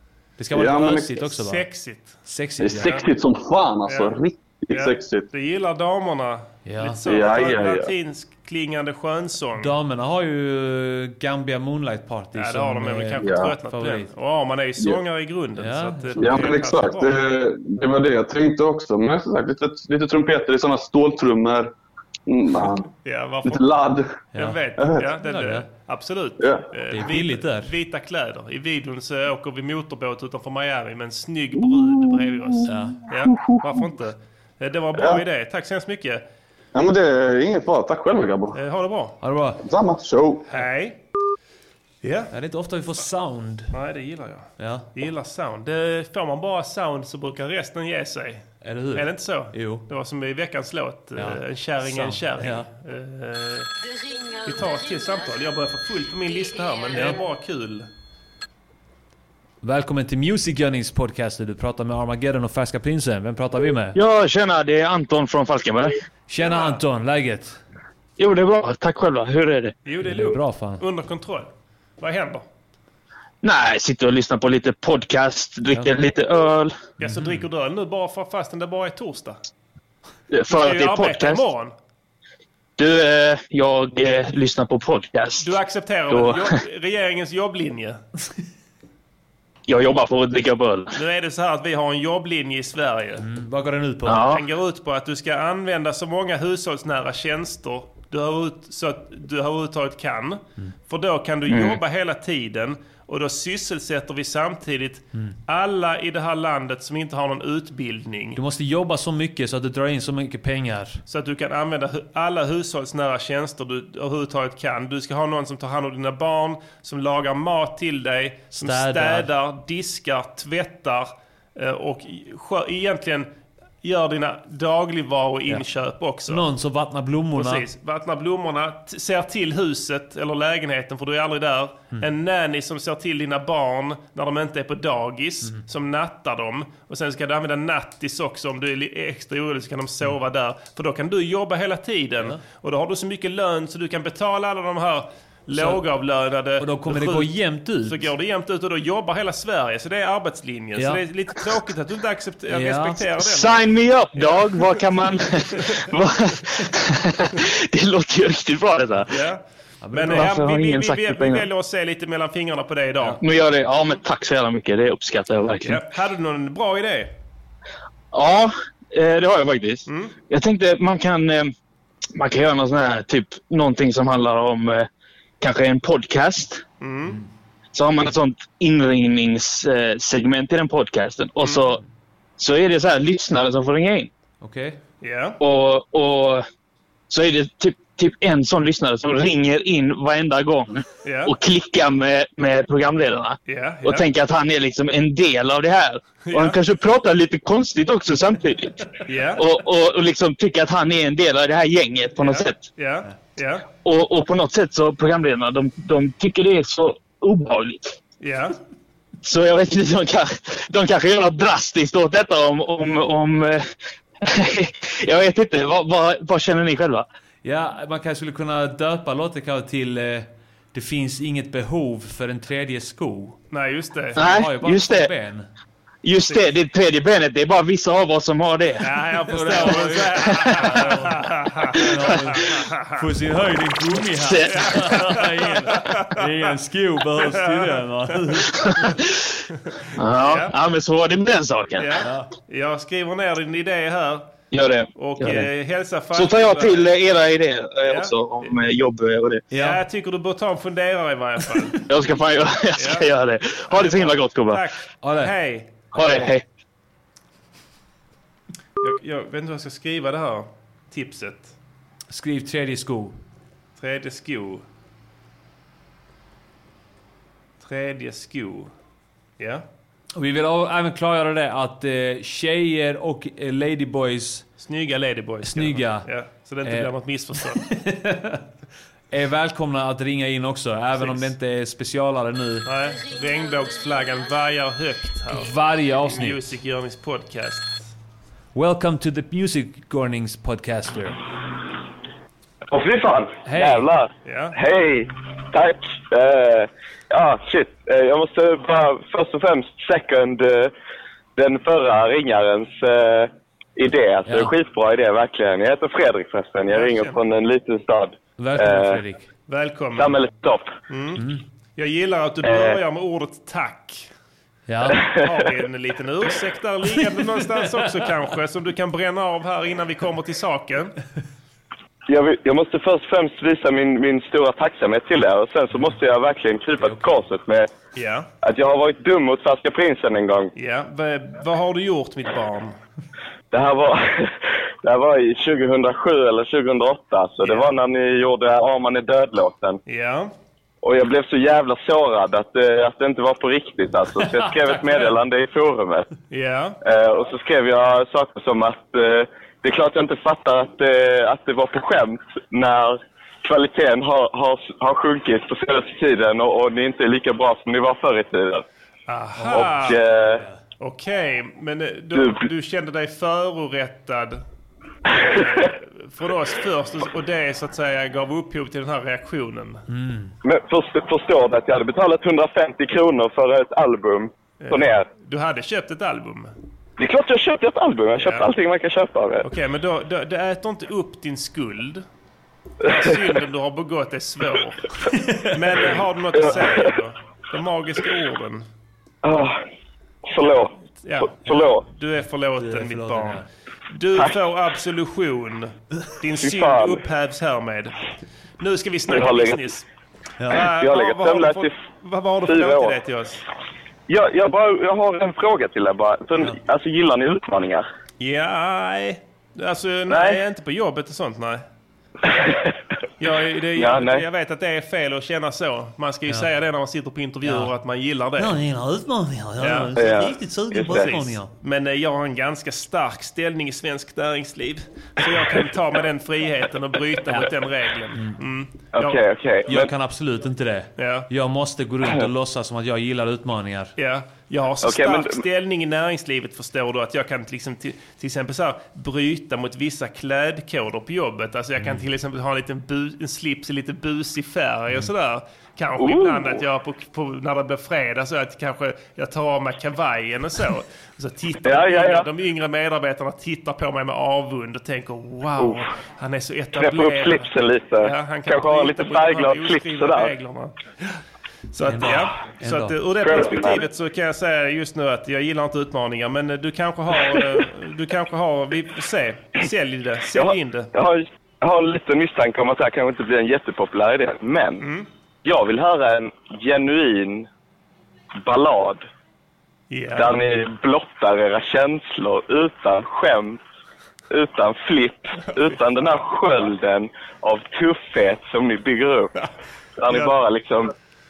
Det ska vara Ja, men- lite ösigt också va? Sexigt. Det är Sexigt ja. sexigt som fan alltså. Ja. Riktigt Ja. sexigt. Det gillar damerna. Lite så. Ja, ja, ja. Latinsk klingande skönsång. Damerna har ju Gambia Moonlight Party Ja, det som har de. Men vi eh, kanske tröttnat på den. favorit. Och Arman är ju sångare i grunden. Så att eh, det, Ja det men passar exakt. bra. Det, det var det jag tänkte också. Men som sagt, lite, lite trumpeter i sådana ståltrummor. Mm, ja. Ja, varför? Lite ladd. Jag vet. Jag Ja, vet. det, det, Absolut. Ja. Det är billigt där. Vita kläder. I videon så åker vi motorbåt utanför Miami med en snygg brud bredvid oss. Ja. varför inte? Eh, Det var en bra Ja. idé. Tack så hemskt mycket. Ja men det är inget bra. Tack själva grabbar. Eh, Ha det bra. Ha det bra. Samma. Show. Hej. Ja. Det är inte ofta vi får sound. Nej, det gillar jag. Ja. Jag gillar sound. Det, får man bara sound så brukar resten ge sig. Eller hur? Är det inte så? Jo. Det var som i veckans låt. eh, Ja. En kärring är en Sound. kärring. Ja. Eh, vi tar ett till samtal. Jag börjar få fullt på min lista här, men det är bara kul. Välkommen till Music Gunnings podcast. Du pratar med Armageddon och Färska Prinsen. Vem pratar vi med? Ja, tjena. Det är Anton från Falkenberg. Tjena Anton, läget? Jo, det är bra. Tack själva. Hur är det? Jo, det är Det är lugnt. bra fan. Under kontroll. Vad händer? Nej, sitter och lyssnar på lite podcast, dricker lite öl. Ja, Mm. så dricker du öl nu bara för fastän det bara är torsdag? Eh, För att det är podcast. imorgon. Du, eh, jag eh, lyssnar på podcast. Du accepterar Då- väl jobb, regeringens jobblinje? Jag jobbar för att dricka upp öl. Nu är det så här att vi har en jobblinje i Sverige. Mm, Vad går den ut på? Ja. Den går ut på att du ska använda så många hushållsnära tjänster du har ut, så att du har överhuvudtaget kan. För då kan du Mm. jobba hela tiden och då sysselsätter vi samtidigt Mm. alla i det här landet som inte har någon utbildning. Du måste jobba så mycket så att du drar in så mycket pengar. Så att du kan använda hu- alla hushållsnära tjänster du överhuvudtaget kan. Du ska ha någon som tar hand om dina barn, som lagar mat till dig, som Städar. städar, diskar, tvättar eh, och i- skö- egentligen gör dina dagligvaruinköp också. Någon som vattnar blommorna. Precis. Vattnar blommorna, t- ser till huset eller lägenheten för du är aldrig där. Mm. En nanny som ser till dina barn när de inte är på dagis, Mm. som nattar dem. Och sen ska du använda nattis också om du är li- extra orolig så kan Mm. de sova där. För då kan du jobba hela tiden. Och då har du så mycket lön så du kan betala alla de här lågavlönade. Och då kommer det gå jämnt ut. Så går det jämnt ut och då jobbar hela Sverige. Så det är arbetslinjen. Ja. Så det är lite tråkigt att du inte accepterar, Ja. respekterar den. Sign me up, dog! Vad kan man... Vad- det låter ju riktigt bra detta. Ja. Men eh, Varför ja, vi, har vi, vi, ingen sagt vi, det på vi en gång? väljer att se lite mellan fingrarna på det idag. Nu gör det. Ja, men tack så jävla mycket. Det uppskattar jag verkligen. Ja. Hade du någon bra idé? Ja, eh, det har jag faktiskt. Jag tänkte man kan, eh, man kan göra någon sån här, typ, någonting som handlar om eh, kanske en podcast. Så har man ett sånt inringningssegment i den podcasten. Och så, så är det så här lyssnare som får ringa in. Okej. Ja. Och, och så är det typ typ en sån lyssnare som ringer in varenda gång Mm. Ja. och klickar med, med programledarna. Ja, Och tänker att han är liksom en del av det här. Och han kanske pratar lite konstigt också samtidigt. Ja. Och, och, och liksom tycker att han är en del av det här gänget på något sätt. Ja. Ja. Och, och på något sätt så programledarna, de, de tycker det är så obehagligt. Ja. Så jag vet inte, de, kan, de kanske gör något drastiskt åt detta om... om, om eh, jag vet inte, vad, vad, vad känner ni själva? Ja, man kanske skulle kunna döpa låten kanske till eh, Det finns inget behov för en tredje sko. Nej, just det. Han har ju bara just två det. ben. Just det, det tredje benet, det är bara vissa av oss som har det. Ja, jag förstår. På sin höjd en gummihatt. Ingen sko behövs till den. va? Ja, ja, men så var det med den saken. Ja. Jag skriver ner din idé här. Gör det. Och Gör det. eh, hälsa Så tar jag till eh, era idéer eh, Ja. också om eh, jobb eh, och det. Ja. Jag tycker du bör ta en funderare i varje fall. Jag ska fan göra, jag ska göra det. Ha det så himla gott gubbar. Tack. Hej. Ha det, hej. Jag, jag vet inte vad jag ska skriva det här tipset. Skriv tredje sko. Tredje sko. Tredje sko. Ja. Och vi vill av- även klargöra det att eh, tjejer och eh, ladyboys... Snygga ladyboys. Snygga. Eh. ja. Så det inte blir något missförstånd. är välkomna att ringa in också, även om det inte är specialare nu. Nej, regnbågsflaggan vajar högt här. Varje avsnitt. I Music Journeys podcast. Welcome to the Music Gornings podcaster. Åh fy fan! Hej. Jävlar! Hej! Tack! Eh, ja, shit. Eh, jag måste bara först och främst second eh, den förra ringarens eh, idé. Alltså, Ja. det är skitbra idé verkligen. Jag heter Fredrik förresten. Jag ringer från en liten stad. Välkommen, Eh, Fredrik. Välkommen. Samhällets topp. Mm. Jag gillar att du börjar med ordet tack. Ja. Har vi en liten ursäkt där liggande någonstans också kanske som du kan bränna av här innan vi kommer till saken? Jag, vill, jag måste först och främst visa min, min stora tacksamhet till er och sen så måste jag verkligen krypa till korset med Ja, att jag har varit dum mot Färska Prinsen en gång. ja. V- vad har du gjort mitt barn? Det här var, det här var i 2007 eller 2008, så det var när ni gjorde Arman är död-låten. Ja. Och jag blev så jävla sårad att, eh, att det inte var på riktigt alltså. Så jag skrev ett meddelande i forumet. Ja. Eh, och så skrev jag saker som att eh, det är klart jag inte fattar att, eh, att det var på skämt när kvaliteten har, har, har sjunkit på senaste tiden och, och ni inte är lika bra som ni var förr i tiden. Aha. Och, eh, Okej, men eh, du, du kände dig förorättad eh, från oss först och- och det så att säga gav upphov till den här reaktionen. Mm. Men först, förstår du att jag hade betalat 150 kronor för ett album från Eh, er? Du hade köpt ett album? Det är klart jag köpte ett album. Jag köpte Ja. allting man kan köpa av er. Okej, men då, då, det äter inte upp din skuld. Den här synden du har begått är svår. Men har du något att säga då? De magiska orden. Ah, förlåt. Ja. Förlåt. Du är förlåten, mitt barn. Du får absolution. Fy Din synd fan. upphävs härmed. Nu ska vi Jag snacka har legat- business. Ja. Jag Vad- har vad- legat vad har du sömnlös för- i typ Vad vad har du för fyra låt år. till dig till oss? Jag, jag, bara, jag har en fråga till er bara. Sen, Alltså, gillar ni utmaningar? Ja, nej. Alltså, nej, inte på jobbet och sånt, nej. Jag, det, Ja, jag, nej. jag vet att det är fel att känna så. Man ska ju Ja. säga det när man sitter på intervjuer Ja. att man gillar det. Jag gillar utmaningar. Jag är Ja. riktigt sugen Just på det. utmaningar. Men eh, jag har en ganska stark ställning i svenskt näringsliv. Så jag kan ta mig den friheten och bryta mot den regeln. Mm. Jag- Jag kan absolut inte det. Jag måste gå runt och låtsas som att jag gillar utmaningar. Ja, jag har så Okej, men stark du- ställning i näringslivet förstår du att jag kan till exempel, till, till exempel så här, bryta mot vissa klädkoder på jobbet. Alltså jag kan till exempel ha en liten bu, en slips i lite busig färg och sådär. Kanske Ooh. ibland att jag på, på, när det blir fredag så att kanske jag tar av mig kavajen och så. Och så tittar Ja, de, ja, yngre, ja. de yngre medarbetarna tittar på mig med avund och tänker wow, Oh. han är så Knäppa upp etablerad. slipsen lite. Ja, han kan Kanske ha bryta lite mot de här färgglad slips oskrivna sådär. reglerna. Så att, ja. En Så att, dag. eh, ur det Skönt. perspektivet så kan jag säga just nu att jag gillar inte utmaningar. Men eh, du kanske har... eh, Du kanske har... Vi får se. Sälj det. Jag har- Sälj in det. Jag har, jag har en liten misstanke om att det här kanske inte blir en jättepopulär idé, men jag vill höra en genuin ballad där ni blottar era känslor utan skämt, utan flipp, utan den här skölden av tuffhet som ni bygger upp. Där ni Ja. bara liksom